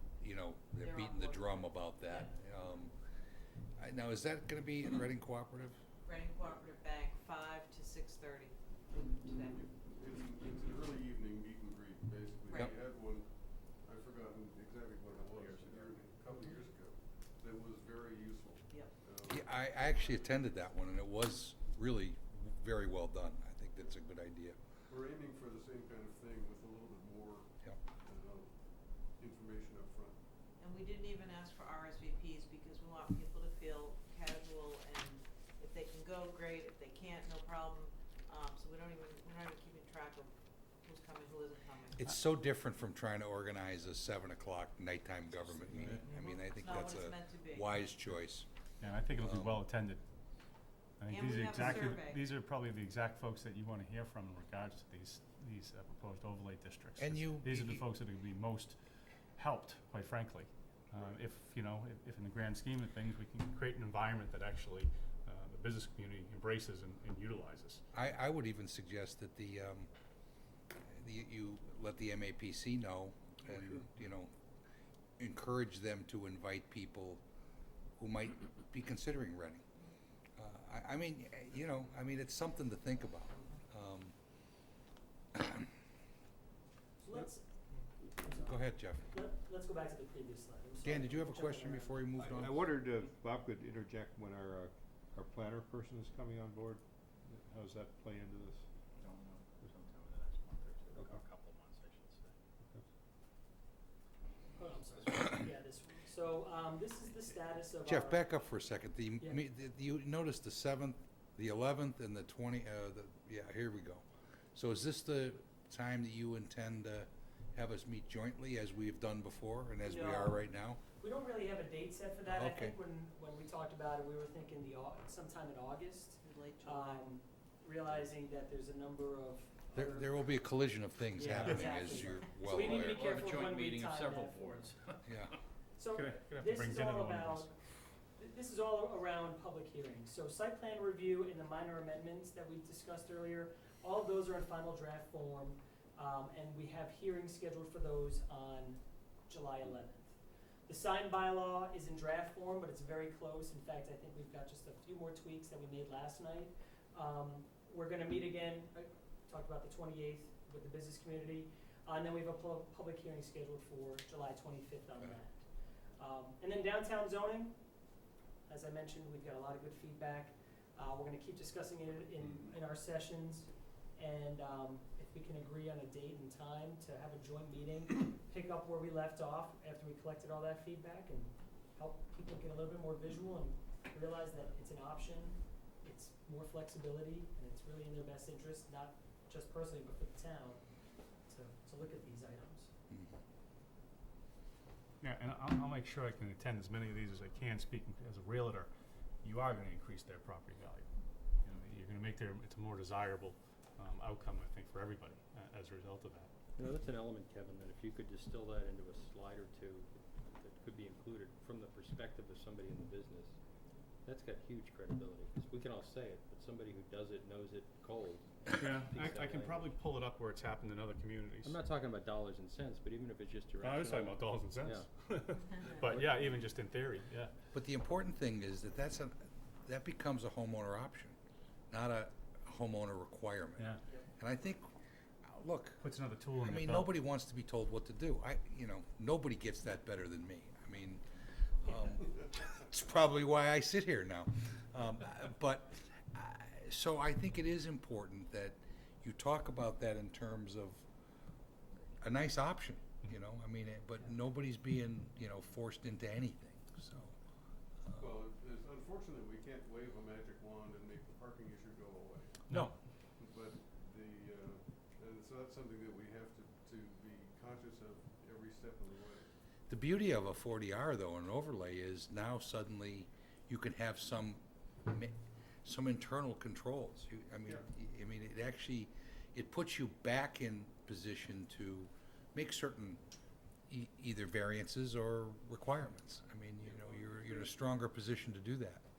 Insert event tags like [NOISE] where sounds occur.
you know, they're They're on beating the board. drum about that. Um, I- Now, is that gonna be in Reading Cooperative? Reading Cooperative Bank, five to six thirty today. It's, it's an early evening meet and greet, basically. Right. We had one, I've forgotten exactly what it was, a year- a couple of years ago, that was very useful. Yep. Um, Yeah, I, I actually attended that one and it was really very well done. I think that's a good idea. We're aiming for the same kind of thing with a little bit more, Yep. uh, information up front. And we didn't even ask for RSVPs because we want people to feel casual and if they can go, great, if they can't, no problem. Um, so we don't even, we're not even keeping track of who's coming, who isn't coming. It's so different from trying to organize a seven o'clock nighttime government meeting. I mean, I It's think not that's what it's meant to be. a wise choice. Yeah, and I think it'll be Um, well attended. I think And these we are have a exactly, survey. these are probably the exact folks that you wanna hear from in regards to these, these uh, proposed overlay districts. And It's- you- These are the you- folks that are gonna be most helped, quite frankly. Um, Right. if, you know, if, if in the grand scheme of things, we can create an environment that actually, uh, the business community embraces and, and utilizes. I, I would even suggest that the, um, the, you let the MAPC know Oh, and, you know, encourage them to invite people who might be considering Reading. Uh, I, I mean, eh, you know, I mean, it's something to think about. Um, Let's, go ahead, Jeff. let, let's go back to the previous slide. I'm Dan, sorry, did you have a jumping question around. before you moved I- I on? wondered if Bob could interject when our, uh, our planner person is coming on board. How does that play into this? Don't know, sometime in the next month or two, Okay. a couple of months, I should say. Oh, I'm sorry. Yeah, this one. So, um, this is the status of uh, Jeff, our- back up for a second. The, me- Yeah. the- you noticed the seventh, the eleventh, and the twenty, uh, the, yeah, here we go. So is this the time that you intend to have us meet jointly as we've done before and as we are No. right now? We don't really have a date set for that. I Okay. think when, when we talked about it, we were thinking the, au- sometime in August. Late July. Um, realizing that there's a number of There, other- there will be a collision of things Yeah, happening exactly. as you're well So we need to aware. be careful when we time that. for- Yeah, So, Gonna- gonna have to this bring is dinner all along with us. about, th- this is all around public hearings. So site plan review and the minor amendments that we discussed earlier, all of those are in final draft form. Um, and we have hearings scheduled for those on July eleventh. The sign bylaw is in draft form, but it's very close. In fact, I think we've got just a few more tweaks that we made last night. Um, we're gonna meet again, I talked about the twenty-eighth with the business community. uh, And then we have a pub- public hearing scheduled for July twenty-fifth on Okay. that. Um, and then downtown zoning, as I mentioned, we've got a lot of good feedback. Uh, we're gonna keep discussing it in, in our sessions. And, um, if we can agree on a date and time to have a joint meeting, pick up where we left off after we collected all that feedback and help people get a little bit more visual and realize that it's an option, it's more flexibility, and it's really in their best interest, not just personally, but for the town, to, to look at these items. Mm-hmm. Yeah, and I'll, I'll make sure I can attend as many of these as I can, speaking as a realtor, you are gonna increase their property value. You know, you're gonna make their, it's a more desirable, um, outcome, I think, for everybody, uh, as a result of that. You know, that's an element, Kevin, that if you could distill that into a slide or two that could be included from the perspective of somebody in the business, that's got huge credibility, 'cause we can all say it, but somebody who does it, knows it cold. Yeah, speaks I, I that can language. probably pull it up where it's happened in other communities. I'm not talking about dollars and cents, but even if it's just directional. I was talking about dollars and cents. [LAUGHS] But yeah, even just in theory, yeah. but the important thing is that that's a, that becomes a homeowner option, not a homeowner requirement. And I think, uh, look, Puts another tool in I their mean, belt. nobody wants to be told what to do. I, you know, nobody gets that better than me. I mean, um, it's probably why I sit here now. Um, uh, but uh, so I think it is important that you talk about that in terms of a nice option. You know, I mean, it, but nobody's being you know forced into anything. So uh, Well, it- it's unfortunate we can't wave a magic wand and make the parking issue go away. no, But the, uh, and so that's something that we have to, to be conscious of every step of the way. The beauty of a 40R though, an overlay is now suddenly you can have some, ma- some internal controls. You- I mean, Yeah. y- I mean, it actually, it puts you back in position to make certain e- either variances or requirements. I mean, you know, you're, you're in a stronger position to do that.